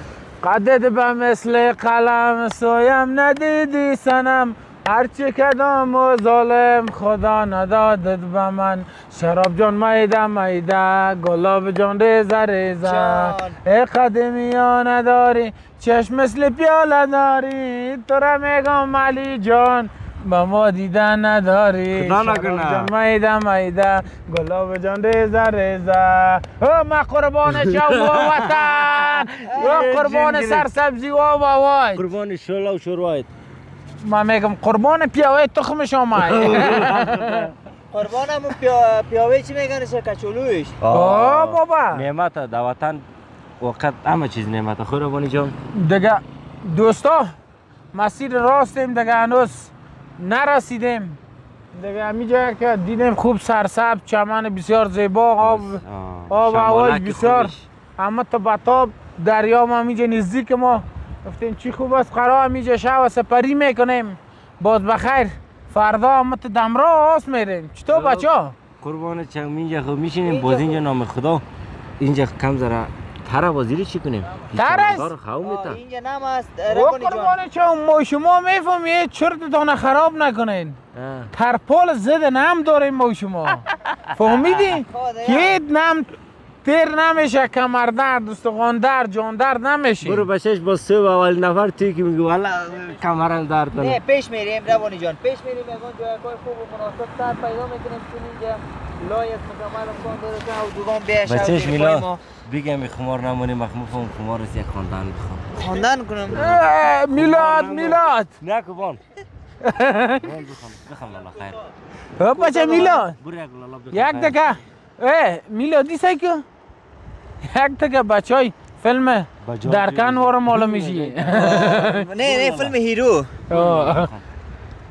قدت به مثل قلم سویم ندیدی سنم هرچی کدام و ظالم خدا ندادت به من. شراب جان میده میده. گلاب جان ریزه ریزه. ای قدیمیان نداری چشم مثل پیاله داری. تو را میگم علی جان به ما دیده نداری. خدا شراب نکنه. جان میده میده. گلاب جان ریزه ریزه. او ما قربان شو وطن. و قربان سرسبزی و وای قربان شولا و شوروایت ما میگم قربان پیاوه تخم شما. قربانم اون پیا- پیاوه چی میگن؟ چه کچولویش. آه. بابا. نعمت در وطن وقت همه چیز نعمت خود جان. دیگه دوستا مسیر راستیم دیگه هنوز نرسیدیم. دیگه همین جایی که دیدیم خوب سرسبز چمن بسیار زیبا آب آب هوای بسیار. اما تا بطاب دریا ما همینجا نزدیک ما. گفتیم چی خوب است؟ قرار همینجا شب و سپری می‌کنیم. باز بخیر. فردا هم تو دمرا آس میریم چطور. بچه ها؟ قربان چم اینجا خب میشینیم. باز اینجا نام خدا. اینجا کم ذره تره بازیری چی کنیم؟ تر است؟ اینجا نم است. قربان چه ما شما می‌فهمی چرتتان خراب نکنین. ترپال زد نم داریم ما شما. فهمیدی؟ که نم تیر نمیشه کمر درد استخوان درد جان درد نمیشه برو بچهش با سه و اول نفر توی که میگو والا کمرم درد نه کنه پیش میریم روانی جان. پیش میریم یکان جای کار خوب و مناسب تر پیدا می‌کنیم چون اینجا لایت مکمل امکان داره که او دوگان بیش بچهش میلا بگم این خمار نمونی مخموف اون خمار از یک خاندان بخوام خواندن کنم. میلاد میلاد. نه کبان بخوام بخوام لالا خیر. بچه میلاد؟ یک دکه اه میلادی سای که یک دکه بچه های فیلم درکن. وارو مالا میشی نه نه فیلم هیرو